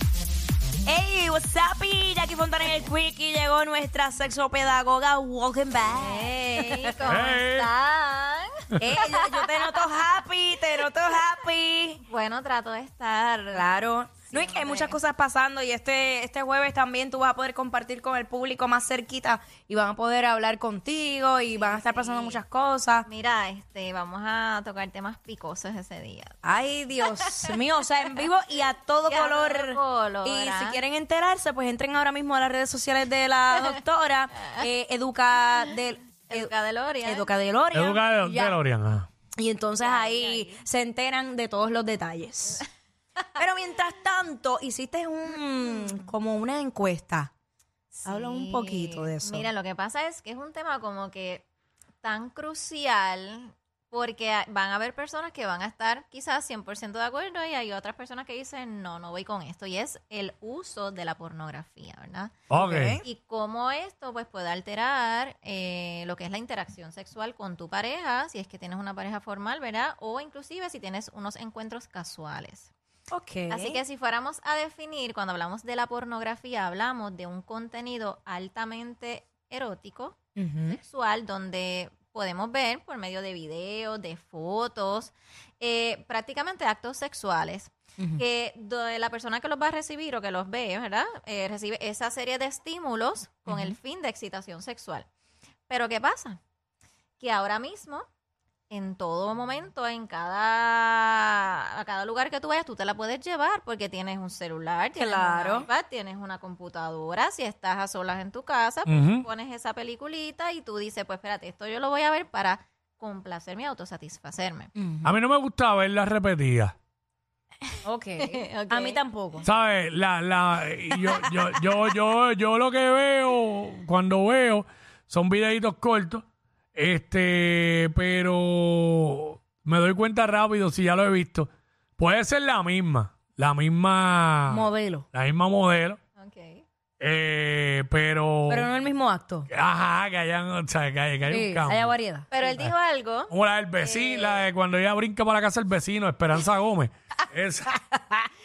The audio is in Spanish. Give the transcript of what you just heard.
Hey, what's up? Y Jackie Fontana en el Quickie llegó nuestra sexopedagoga. Welcome back. Hey, ¿cómo Hey. están? Hey, yo, yo te noto happy, te noto happy. Bueno, trato de estar. Claro. No, es que hay muchas cosas pasando y este, este jueves también tú vas a poder compartir con el público más cerquita y van a poder hablar contigo y van a estar pasando sí. muchas cosas. Mira, este, vamos a tocar temas picosos ese día. Ay, Dios mío, o sea, en vivo y a todo Y a color. todo color, y si quieren enterarse, pues entren ahora mismo a las redes sociales de la doctora, eh, Educa del... Educa Deloria. Educa Deloria. Educa de, Ya. DeLorean, ajá. Y entonces ahí se enteran de todos los detalles. Pero mientras tanto, hiciste un como una encuesta. Habla un poquito de eso. Mira, lo que pasa es que es un tema como que tan crucial porque van a haber personas que van a estar quizás 100% de acuerdo y hay otras personas que dicen, no, no voy con esto. Y es el uso de la pornografía, ¿verdad? Ok. Y cómo esto pues puede alterar eh, lo que es la interacción sexual con tu pareja, si es que tienes una pareja formal, ¿verdad? O inclusive si tienes unos encuentros casuales. Ok. Así que si fuéramos a definir, cuando hablamos de la pornografía, hablamos de un contenido altamente erótico, sexual, donde podemos ver por medio de videos, de fotos, eh, prácticamente actos sexuales. Que do- la persona que los va a recibir o que los ve, ¿verdad? Eh, recibe esa serie de estímulos con el fin de excitación sexual. Pero ¿qué pasa? Que ahora mismo, en todo momento, en cada, a cada lugar que tú vayas, tú te la puedes llevar porque tienes un celular, tienes Claro. un iPad, tienes una computadora. Si estás a solas en tu casa, pues pones esa peliculita y tú dices, pues espérate, esto yo lo voy a ver para complacerme y autosatisfacerme. Ujú. A mí no me gusta verla repetida. Ok. Ok. A mí tampoco. ¿Sabes? La, la, yo, yo, yo, yo, yo lo que veo, cuando veo, son videitos cortos, este, pero me doy cuenta rápido si ya lo he visto. Puede ser la misma, la misma, Modelo. la misma modelo, Ok. eh, pero, Pero no el mismo acto. ajá, que hayan, o sea, que hay, que hay Sí, un cambio. haya variedad. Pero él dijo algo. Como la del vecino, la de cuando ella brinca para la casa del vecino, Esperanza Gómez. Esa.